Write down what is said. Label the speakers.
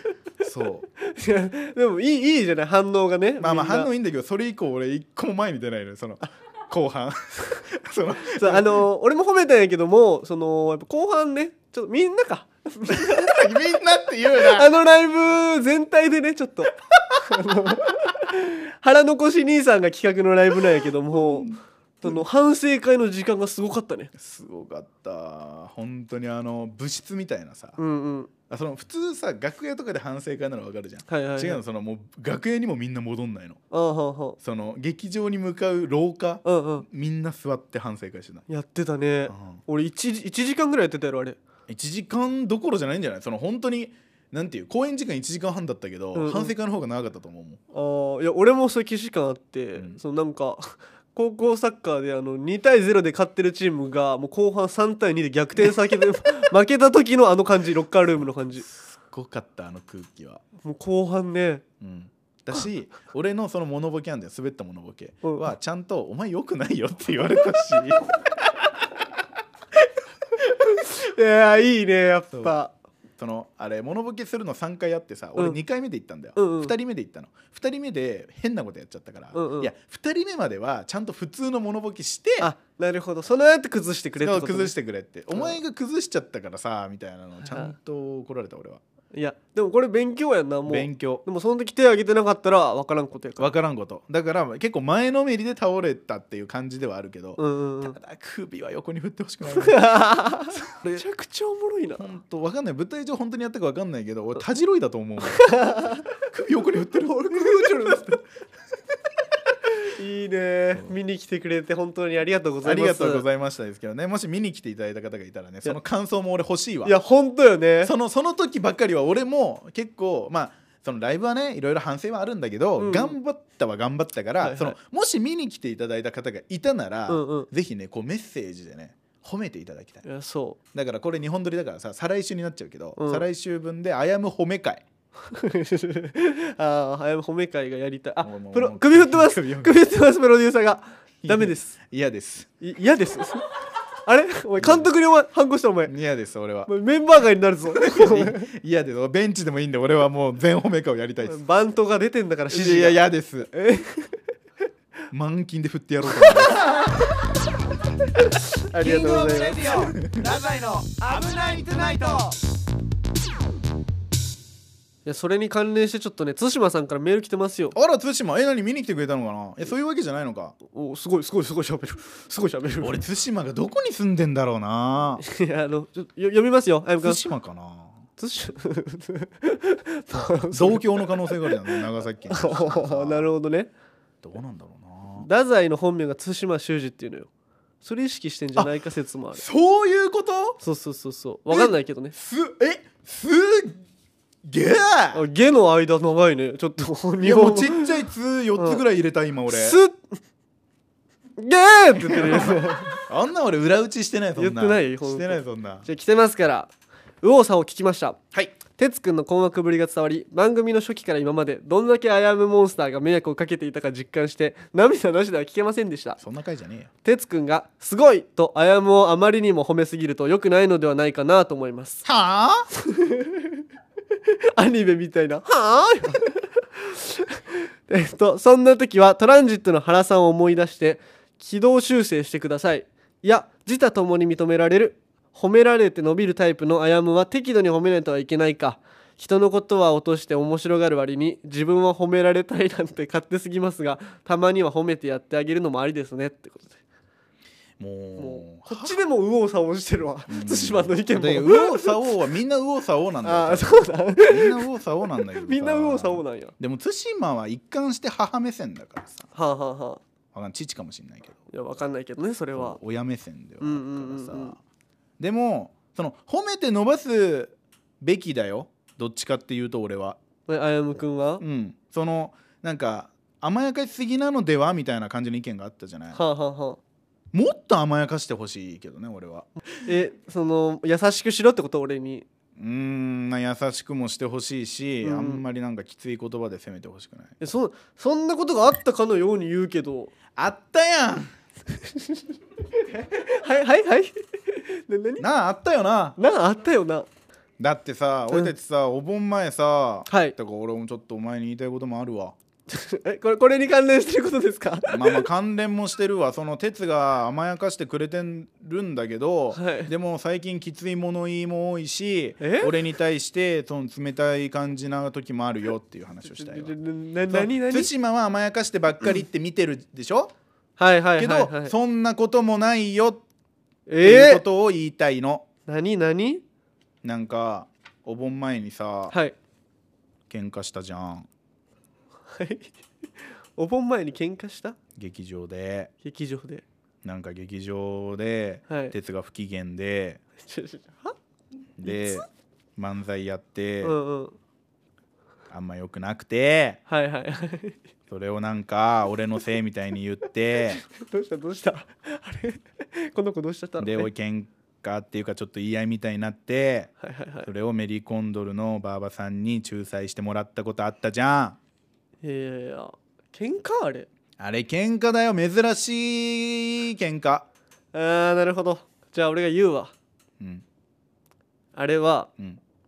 Speaker 1: そのそう
Speaker 2: いやでもいいいいじゃない反応がね
Speaker 1: まあまあ
Speaker 2: みんな
Speaker 1: 反応いいんだけどそれ以降俺一個も前に出ないのよその後半 その
Speaker 2: そうあのー俺も褒めたんやけどもそのやっぱ後半ねちょっとみんなか
Speaker 1: みんなって言うな
Speaker 2: あのライブ全体でねちょっとあの腹残し兄さんが企画のライブなんやけどもその反省会の時間がすごかったね
Speaker 1: すごかった本当にあの部室みたいなさ、
Speaker 2: うんうん
Speaker 1: あその普通さ楽屋とかで反省会ならわかるじゃん、
Speaker 2: はいはい、はい、
Speaker 1: 違うのそのもう楽屋にもみんな戻んないの
Speaker 2: ああはあは
Speaker 1: その劇場に向かう廊下
Speaker 2: あうんうん
Speaker 1: みんな座って反省会してない、
Speaker 2: やってたね
Speaker 1: うん
Speaker 2: 俺 1, 一時間ぐらいやってたやろあれ
Speaker 1: 1時間どころじゃないんじゃないその本当になんていう公演時間1時間半だったけど、
Speaker 2: うんうん
Speaker 1: 反省会の方が長かったと思うもん
Speaker 2: あーいや俺もそういう既視感あって、
Speaker 1: うん
Speaker 2: そのなんか高校サッカーであの2対0で勝ってるチームがもう後半3対2で逆転 先で負けた時のあの感じロッカールームの感じ
Speaker 1: すごかったあの空気は、
Speaker 2: もう後半ね
Speaker 1: うん、だし俺のそのモノボケなんだよ滑ったモノボケ
Speaker 2: うん
Speaker 1: はちゃんと「お前よくないよ」って言われた し
Speaker 2: いやーいいねやっぱ
Speaker 1: そのあれモノボケするの3回やってさ俺
Speaker 2: うん
Speaker 1: 2回目で行ったんだよ、
Speaker 2: うんうん
Speaker 1: 2人目で行ったの2人目で変なことやっちゃったから、
Speaker 2: うんうん
Speaker 1: いや2人目まではちゃんと普通のモノボケして
Speaker 2: あなるほどその後崩してくれって
Speaker 1: そう
Speaker 2: ことね
Speaker 1: 崩してくれって、
Speaker 2: ん
Speaker 1: お前が崩しちゃったからさみたいなのをちゃんと怒られた俺はい
Speaker 2: やでもこれ勉強やんなもう
Speaker 1: 勉
Speaker 2: で
Speaker 1: 強
Speaker 2: もその時手挙げてなかったら分からんことやから
Speaker 1: 分からんことだから結構前のめりで倒れたっていう感じではあるけど、
Speaker 2: うんうんうん
Speaker 1: ただ首は横に振ってほしく ない
Speaker 2: めちゃくちゃおもろいな
Speaker 1: 本当分かんない舞台上本当にやったか分かんないけど俺たじろいだと思うもん 首横に振ってる俺首振ってる
Speaker 2: いいね見に来てくれて本当にありがとうござ
Speaker 1: あ
Speaker 2: い
Speaker 1: り
Speaker 2: ます
Speaker 1: がとうございましたですけどねもし見に来ていただいた方がいたらねその感想も俺欲しいわ
Speaker 2: いや本当よね
Speaker 1: そのその時ばっかりは俺も結構まあそのライブはねいろいろ反省はあるんだけど、
Speaker 2: うん
Speaker 1: 頑張ったは頑張ったから、
Speaker 2: はいはい
Speaker 1: そのもし見に来ていただいた方がいたなら、
Speaker 2: うんうん
Speaker 1: ぜひねこうメッセージでね褒めていただきたい
Speaker 2: いやそ
Speaker 1: だからこれ日本撮りだからさ再来週になっちゃうけど、
Speaker 2: うん
Speaker 1: 再来週分で「あやむ褒め会
Speaker 2: うああ早め褒め会がやりたいあ
Speaker 1: もうもう
Speaker 2: プロ
Speaker 1: もう
Speaker 2: 首振ってます
Speaker 1: 首
Speaker 2: 首
Speaker 1: を
Speaker 2: 振ってますプロデューサーが
Speaker 1: い
Speaker 2: ダメです」
Speaker 1: 嫌です
Speaker 2: い嫌です あれお前監督にお前反抗したお前
Speaker 1: 嫌です俺は
Speaker 2: お前メンバー外になるぞ
Speaker 1: 嫌ですベンチでもいいんで俺はもう全褒め会をやりたいです
Speaker 2: バントが出てんだから指示
Speaker 1: い
Speaker 2: が
Speaker 1: や嫌です
Speaker 2: え
Speaker 1: 満金で振ってやろうと思います
Speaker 2: あり
Speaker 3: キ
Speaker 2: が
Speaker 3: ン
Speaker 2: と
Speaker 3: グ
Speaker 2: う
Speaker 3: オ
Speaker 2: ご
Speaker 3: ブ
Speaker 2: ざい
Speaker 3: レ
Speaker 2: ま
Speaker 3: デ
Speaker 2: す
Speaker 3: ィオダザイの危ないトゥナイト
Speaker 2: いやそれに関連してちょっとね対馬さんからメール来てますよ
Speaker 1: あら対馬え何見に来てくれたのかなえそういうわけじゃないのか
Speaker 2: おすごいすごいすごい喋るすごい喋る
Speaker 1: 俺対馬がどこに住んでんだろう ない
Speaker 2: やあのちょっとよ読みますよあやむくん
Speaker 1: 対馬かな
Speaker 2: 対
Speaker 1: 同郷の可能性が あるじゃん長崎県
Speaker 2: 馬 なるほどね
Speaker 1: どうなんだろうな
Speaker 2: 太宰の本名が対馬修二っていうのよそれ意識してんじゃないか説もある
Speaker 1: そういうこと
Speaker 2: そうそうそうそうわかんないけどね
Speaker 1: すえすっげえ
Speaker 2: あ下の間長いねちょっと
Speaker 1: い
Speaker 2: 日
Speaker 1: やもう
Speaker 2: 本
Speaker 1: ちっちゃい「つ」4つぐらい入れた今俺
Speaker 2: すっゲーって言ってるよ
Speaker 1: あんな俺裏打ちしてないそんな
Speaker 2: 言ってないほんと
Speaker 1: してないそんな
Speaker 2: じゃあ来てますから右往左往聞きました
Speaker 1: はい
Speaker 2: 哲くんの困惑ぶりが伝わり番組の初期から今までどんだけ危うむモンスターが迷惑をかけていたか実感して涙なしでは聞けませんでした
Speaker 1: そんな回じゃねえよ
Speaker 2: 哲くんが「すごい!」と危うむをあまりにも褒めすぎると良くないのではないかなと思います
Speaker 1: はあ
Speaker 2: アニメみたいな「はあ」えっとそんな時はトランジットの原さんを思い出して軌道修正してくださいいや自他ともに認められる褒められて伸びるタイプのアヤムは適度に褒めないとはいけないか人のことは落として面白がる割に自分は褒められたいなんて勝手すぎますがたまには褒めてやってあげるのもありですねってことで
Speaker 1: も
Speaker 2: も
Speaker 1: う
Speaker 2: うこっちでも右往左往してるわ対馬の意
Speaker 1: で右
Speaker 2: 見も
Speaker 1: 往左往はみんな右往左往なんだよ
Speaker 2: ああそうだ
Speaker 1: みんな右往左往なんだけどさ
Speaker 2: みんな右往左往なんやは
Speaker 1: でも対馬は一貫して母目線だからさ
Speaker 2: あ、はあはあ、
Speaker 1: わかん父かもしれないけど
Speaker 2: いやわかんないけどねそれは
Speaker 1: そう親目線ではあるからさ、
Speaker 2: うんうんうんうん
Speaker 1: でもその褒めて伸ばすべきだよどっちかっていうと俺は
Speaker 2: えあやむくんは
Speaker 1: うんそのなんか甘やかしすぎなのではみたいな感じの意見があったじゃない
Speaker 2: はあはあはあ
Speaker 1: もっと甘やかしてほしいけどね俺は
Speaker 2: えその優しくしろってこと俺に
Speaker 1: うーんな優しくもしてほしいし、
Speaker 2: うん
Speaker 1: あんまりなんかきつい言葉で責めてほしくない
Speaker 2: えそそんなことがあったかのように言うけど
Speaker 1: あったやん
Speaker 2: はいはいはい な何
Speaker 1: なああったよな
Speaker 2: なんかあったよな
Speaker 1: だってさ
Speaker 2: うん
Speaker 1: 俺たちさ、お盆前さ、
Speaker 2: はい
Speaker 1: だから俺もちょっとお前に言いたいこともあるわ
Speaker 2: えこれこれに関連してることですか
Speaker 1: ま あまあ関連もしてるわその哲が甘やかしてくれてるんだけど、
Speaker 2: はい
Speaker 1: でも最近きつい物言いも多いし
Speaker 2: え
Speaker 1: 俺に対してその冷たい感じな時もあるよっていう話をしたい わ
Speaker 2: なな何何
Speaker 1: 対馬は甘やかしてばっかりって見てるでしょ、
Speaker 2: はいはい
Speaker 1: け
Speaker 2: はい、
Speaker 1: ど、
Speaker 2: はい、
Speaker 1: そんなこともないよっていう
Speaker 2: え
Speaker 1: こ
Speaker 2: ー、
Speaker 1: とを言いたいの、
Speaker 2: 何何
Speaker 1: なんかお盆前にさ
Speaker 2: はい
Speaker 1: 喧嘩したじゃん
Speaker 2: はいお盆前に喧嘩した
Speaker 1: 劇場で
Speaker 2: 劇場で
Speaker 1: なんか劇場で、
Speaker 2: はい
Speaker 1: 鉄が不機嫌で
Speaker 2: ちょちょちょは
Speaker 1: で漫才やって、
Speaker 2: うんうん
Speaker 1: あんま良くなくて
Speaker 2: はいはいはい
Speaker 1: それをなんか俺のせいみたいに言って
Speaker 2: どうしたどうしたあれ この子どうしちゃったの
Speaker 1: でおい喧嘩っていうかちょっと言い合いみたいになって
Speaker 2: はいはいはい
Speaker 1: それをメリーコンドルのバーバさんに仲裁してもらったことあったじゃん
Speaker 2: いやいやいや喧嘩あれ
Speaker 1: あれ喧嘩だよ珍しい喧嘩
Speaker 2: あーなるほどじゃあ俺が言うわ
Speaker 1: うん
Speaker 2: あれは
Speaker 1: うん